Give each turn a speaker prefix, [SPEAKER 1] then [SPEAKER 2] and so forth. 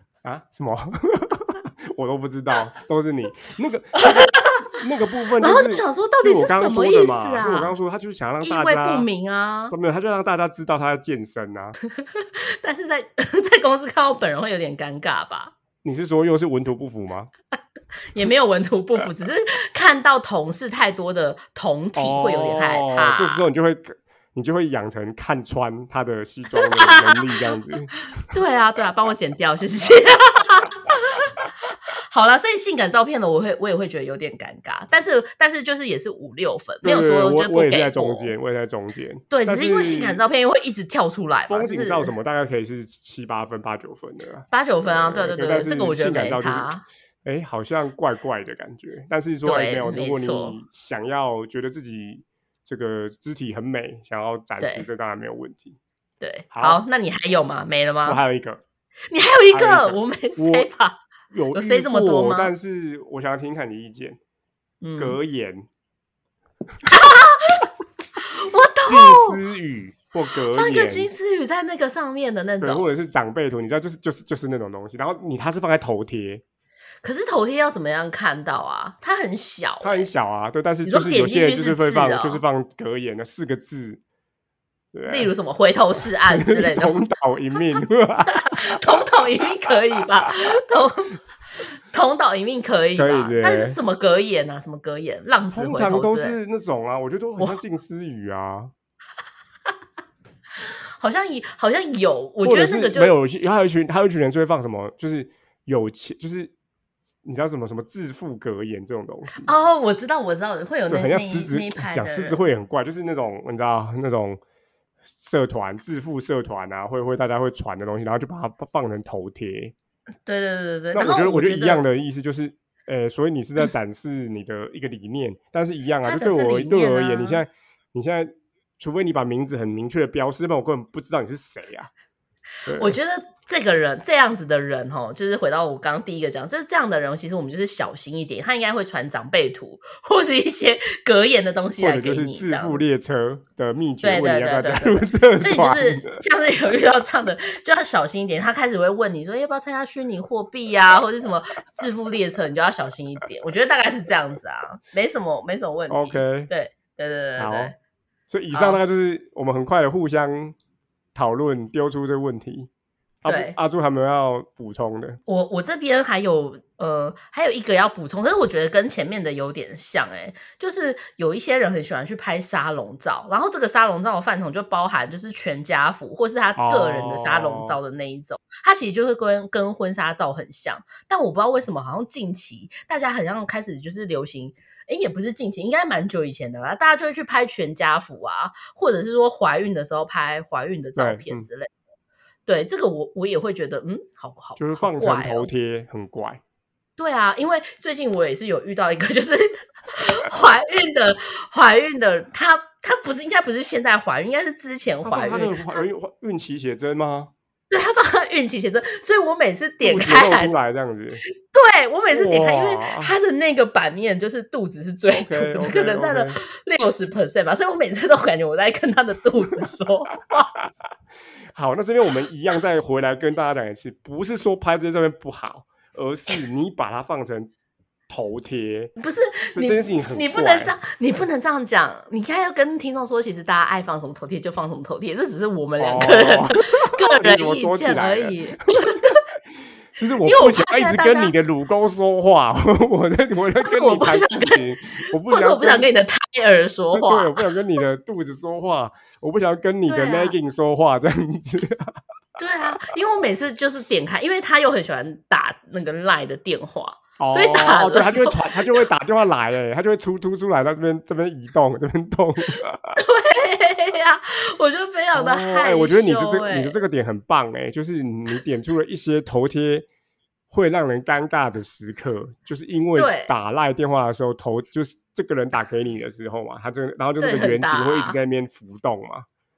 [SPEAKER 1] 啊？什么？我都不知道，都是你那个那个部分、就是，
[SPEAKER 2] 然后就想说到底
[SPEAKER 1] 就是我刚刚
[SPEAKER 2] 什么
[SPEAKER 1] 说的
[SPEAKER 2] 意思
[SPEAKER 1] 嘛
[SPEAKER 2] 啊
[SPEAKER 1] 就我刚刚说，他就是想让
[SPEAKER 2] 意
[SPEAKER 1] 大
[SPEAKER 2] 味
[SPEAKER 1] 家哦
[SPEAKER 2] 不明啊。
[SPEAKER 1] 没有，他就让大家知道他在健身啊。
[SPEAKER 2] 但是在 在公司看到本人会有点尴尬吧？
[SPEAKER 1] 你是说又是文图不符吗？
[SPEAKER 2] 也没有文图不符，只是看到同事太多的同体会有点害怕。
[SPEAKER 1] 哦、这时候你就会你就会养成看穿他的西装的能力，这样子。
[SPEAKER 2] 对啊，对啊，帮我剪掉，谢谢。 好了，所以性感照片呢，我会我也会觉得有点尴尬，但是但是就是也是五六分， 没有
[SPEAKER 1] 对
[SPEAKER 2] 说
[SPEAKER 1] 对
[SPEAKER 2] 就是
[SPEAKER 1] 对
[SPEAKER 2] 不
[SPEAKER 1] 我我也是
[SPEAKER 2] 给
[SPEAKER 1] 在中
[SPEAKER 2] 过
[SPEAKER 1] 间，我也在中间。
[SPEAKER 2] 对，只
[SPEAKER 1] 但
[SPEAKER 2] 是因为性感照片会一直跳出来嘛，
[SPEAKER 1] 风景照什
[SPEAKER 2] 么
[SPEAKER 1] 么大概可以是七八分、八九分的啊。
[SPEAKER 2] 八九分啊，对对
[SPEAKER 1] 对
[SPEAKER 2] 对，
[SPEAKER 1] 但
[SPEAKER 2] 这
[SPEAKER 1] 是
[SPEAKER 2] 个我觉得
[SPEAKER 1] 性感
[SPEAKER 2] 没
[SPEAKER 1] 照就是
[SPEAKER 2] 差。
[SPEAKER 1] 哎，好像怪怪的感觉。但是说，哎，
[SPEAKER 2] 对
[SPEAKER 1] 没有，如
[SPEAKER 2] 没
[SPEAKER 1] 果你
[SPEAKER 2] 错
[SPEAKER 1] 想要觉得自己这个肢体很美，想要展
[SPEAKER 2] 对
[SPEAKER 1] 示，这当然没有问题。
[SPEAKER 2] 对，
[SPEAKER 1] 好
[SPEAKER 2] 好，那你还有吗？没了
[SPEAKER 1] 我
[SPEAKER 2] 吗？
[SPEAKER 1] 还有一个
[SPEAKER 2] 你还有一
[SPEAKER 1] 还有
[SPEAKER 2] 个
[SPEAKER 1] 一，个
[SPEAKER 2] 我没
[SPEAKER 1] 我
[SPEAKER 2] 塞吧？
[SPEAKER 1] 有遇
[SPEAKER 2] 有 say 这么多
[SPEAKER 1] 过
[SPEAKER 2] 吗
[SPEAKER 1] 但是我想要听听看你意见。
[SPEAKER 2] 嗯，
[SPEAKER 1] 格言、近
[SPEAKER 2] 我懂，
[SPEAKER 1] 思语或格
[SPEAKER 2] 放一个金
[SPEAKER 1] 言，
[SPEAKER 2] 丝雨在那个上面的那
[SPEAKER 1] 对，或
[SPEAKER 2] 种。
[SPEAKER 1] 者是长辈图，你知道，就是就是就是那种东西。然后你它是放在头贴，
[SPEAKER 2] 可是头贴要怎么样看到啊？它很小欸、
[SPEAKER 1] 它很小啊，对，但是
[SPEAKER 2] 你
[SPEAKER 1] 就
[SPEAKER 2] 说
[SPEAKER 1] 是
[SPEAKER 2] 点
[SPEAKER 1] 有
[SPEAKER 2] 进
[SPEAKER 1] 些人
[SPEAKER 2] 去
[SPEAKER 1] 就是是会
[SPEAKER 2] 字
[SPEAKER 1] 放
[SPEAKER 2] 哦
[SPEAKER 1] 就是放格言的四个字，对啊，
[SPEAKER 2] 例如什么回头是岸之类的，
[SPEAKER 1] 同岛一 命，
[SPEAKER 2] 同岛一命可以吧？同同岛一命可以吧？
[SPEAKER 1] 可以对
[SPEAKER 2] 但是什么格言啊？什么格言？浪子
[SPEAKER 1] 通
[SPEAKER 2] 回
[SPEAKER 1] 常
[SPEAKER 2] 头
[SPEAKER 1] 都
[SPEAKER 2] 之类的，
[SPEAKER 1] 是那种啊，我觉得都很像近思语啊，
[SPEAKER 2] 好像也好像有，我
[SPEAKER 1] 或
[SPEAKER 2] 觉得
[SPEAKER 1] 者
[SPEAKER 2] 那个
[SPEAKER 1] 是
[SPEAKER 2] 就
[SPEAKER 1] 没有，还有一群还有一群人就会放什么，就是有钱，就是你知道什么什么致富格言这种东西
[SPEAKER 2] 哦，我知道，我知道，会有那
[SPEAKER 1] 对，很
[SPEAKER 2] 那
[SPEAKER 1] 像
[SPEAKER 2] 一
[SPEAKER 1] 狮子
[SPEAKER 2] 那一，派的
[SPEAKER 1] 讲狮
[SPEAKER 2] 人
[SPEAKER 1] 子会很怪，就是那种你知道那种社团致富社团啊，会会大家会传的东西，然后就把它放成头贴。
[SPEAKER 2] 对对对对对。
[SPEAKER 1] 那
[SPEAKER 2] 然
[SPEAKER 1] 我
[SPEAKER 2] 后
[SPEAKER 1] 觉得，我
[SPEAKER 2] 觉嗯
[SPEAKER 1] 觉得一样的意思就是，呃，所以你是在展示你的一个理念，但是一样啊，
[SPEAKER 2] 它
[SPEAKER 1] 就
[SPEAKER 2] 展
[SPEAKER 1] 对
[SPEAKER 2] 示
[SPEAKER 1] 我
[SPEAKER 2] 理
[SPEAKER 1] 对我而
[SPEAKER 2] 念
[SPEAKER 1] 言，
[SPEAKER 2] 啊
[SPEAKER 1] 你现在你现在，除非你把名字很明确的标示，要不然我根本不知道你是谁啊。对
[SPEAKER 2] 我觉得这个人这样子的人哦，就是回到我刚刚第一个讲，就是这样的人，其实我们就是小心一点，他应该会传长辈图 或是一些格言的东西
[SPEAKER 1] 或
[SPEAKER 2] 来
[SPEAKER 1] 者
[SPEAKER 2] 给
[SPEAKER 1] 就是
[SPEAKER 2] 你，这
[SPEAKER 1] 致
[SPEAKER 2] 样
[SPEAKER 1] 富。列车的秘诀，
[SPEAKER 2] 对
[SPEAKER 1] 问你要
[SPEAKER 2] 对
[SPEAKER 1] 不要
[SPEAKER 2] 对
[SPEAKER 1] 加
[SPEAKER 2] 对
[SPEAKER 1] 入
[SPEAKER 2] 对
[SPEAKER 1] 社
[SPEAKER 2] 所以你就
[SPEAKER 1] 团
[SPEAKER 2] 是像是有遇到这样的， 就要小心一点。他开始会问你说要不要参加虚拟货币 啊，或者是什么致富列车，你就要小心一点。我觉得大概是这样子啊，没什么没什么问题。
[SPEAKER 1] OK，
[SPEAKER 2] 对对对对对
[SPEAKER 1] 好哦
[SPEAKER 2] 对，
[SPEAKER 1] 所以以
[SPEAKER 2] 好
[SPEAKER 1] 上大概就是我们很快的互相讨论，丢出这个问题。阿
[SPEAKER 2] 对
[SPEAKER 1] 阿朱还没有要补充的，
[SPEAKER 2] 我我这边还有呃，还有一个要补充，可是我觉得跟前面的有点像哎、就是有一些人很喜欢去拍沙龙照，然后这个沙龙照的范畴就包含就是全家福或是他个人的沙龙
[SPEAKER 1] 哦
[SPEAKER 2] 照的那一种，它其实就会跟跟婚纱照很像，但我不知道为什么好像近期大家好像开始就是流行。哎，也不是近期，应该蛮久以前的吧。大家就会去拍全家福啊，或者是说怀孕的时候拍怀孕的照
[SPEAKER 1] 对
[SPEAKER 2] 片
[SPEAKER 1] 嗯
[SPEAKER 2] 之类的。对，这个我我也会觉得，嗯，好好，
[SPEAKER 1] 就是
[SPEAKER 2] 好
[SPEAKER 1] 放成
[SPEAKER 2] 怪哦
[SPEAKER 1] 头贴很怪，
[SPEAKER 2] 对啊，因为最近我也是有遇到一个， 就是怀孕的，怀孕的，她她不是应该不是现在怀孕，应该是之前
[SPEAKER 1] 他
[SPEAKER 2] 怀
[SPEAKER 1] 放他的
[SPEAKER 2] 孕，
[SPEAKER 1] 怀孕孕期写真吗？
[SPEAKER 2] 对她放她孕期写真，所以我每次 点
[SPEAKER 1] 肚子
[SPEAKER 2] 开
[SPEAKER 1] 露
[SPEAKER 2] 来，
[SPEAKER 1] 出来这样 子。
[SPEAKER 2] 对我每次点开，因为
[SPEAKER 1] 哇
[SPEAKER 2] 她的那个版面就是肚子是最凸
[SPEAKER 1] OK
[SPEAKER 2] 的，可能占了
[SPEAKER 1] OK
[SPEAKER 2] 六十 percent 吧，所以我每次都感觉我在跟她的肚子说
[SPEAKER 1] 好，那这边我们一样再回来跟大家讲一次，不是说拍这些照片不好，而是你把它放成头贴，
[SPEAKER 2] 不是
[SPEAKER 1] 所以
[SPEAKER 2] 你
[SPEAKER 1] 这件事情很
[SPEAKER 2] 你不能
[SPEAKER 1] 怪
[SPEAKER 2] 这样，你不能这样讲。你应该要跟听众说，其实大家爱放什么头贴就放什么头贴，这只是我们两个人的
[SPEAKER 1] 哦
[SPEAKER 2] 个人
[SPEAKER 1] 你怎么
[SPEAKER 2] 意
[SPEAKER 1] 说起
[SPEAKER 2] 见
[SPEAKER 1] 来
[SPEAKER 2] 而
[SPEAKER 1] 了
[SPEAKER 2] 已。
[SPEAKER 1] 就是我
[SPEAKER 2] 因为我
[SPEAKER 1] 不想要
[SPEAKER 2] 怕
[SPEAKER 1] 一
[SPEAKER 2] 现
[SPEAKER 1] 直
[SPEAKER 2] 在大
[SPEAKER 1] 跟
[SPEAKER 2] 家
[SPEAKER 1] 你的乳沟说话， 我在我在
[SPEAKER 2] 或是
[SPEAKER 1] 跟
[SPEAKER 2] 我
[SPEAKER 1] 你
[SPEAKER 2] 不
[SPEAKER 1] 谈
[SPEAKER 2] 想
[SPEAKER 1] 事
[SPEAKER 2] 跟
[SPEAKER 1] 情，我不
[SPEAKER 2] 或者我不想
[SPEAKER 1] 跟
[SPEAKER 2] 跟你的胎儿说
[SPEAKER 1] 对，
[SPEAKER 2] 话
[SPEAKER 1] 我，不想跟你的肚子说话，我不想跟你的
[SPEAKER 2] 对啊
[SPEAKER 1] legging 说话，这样子。
[SPEAKER 2] 对啊，因为我每次就是点开，因为他又很喜欢打那个赖的电话，
[SPEAKER 1] 哦
[SPEAKER 2] 所以打
[SPEAKER 1] 哦
[SPEAKER 2] 的
[SPEAKER 1] 对，他就
[SPEAKER 2] 时
[SPEAKER 1] 会
[SPEAKER 2] 候
[SPEAKER 1] 传，他就会打电话来，哎，他就会突突出来，到这边这边移动，这边动。
[SPEAKER 2] 对呀、我就非常的
[SPEAKER 1] 哦
[SPEAKER 2] 害羞、
[SPEAKER 1] 哎我觉得你的这个
[SPEAKER 2] 哎
[SPEAKER 1] 你的这个点很棒，哎，就是你点出了一些头贴。会让人尴尬的时刻，就是因
[SPEAKER 2] 对
[SPEAKER 1] 为打赖电话的时候，头就是这个人打给你的时候嘛，他这个然后就那
[SPEAKER 2] 对
[SPEAKER 1] 个
[SPEAKER 2] 很
[SPEAKER 1] 圆形会一
[SPEAKER 2] 大
[SPEAKER 1] 直在那边浮动嘛，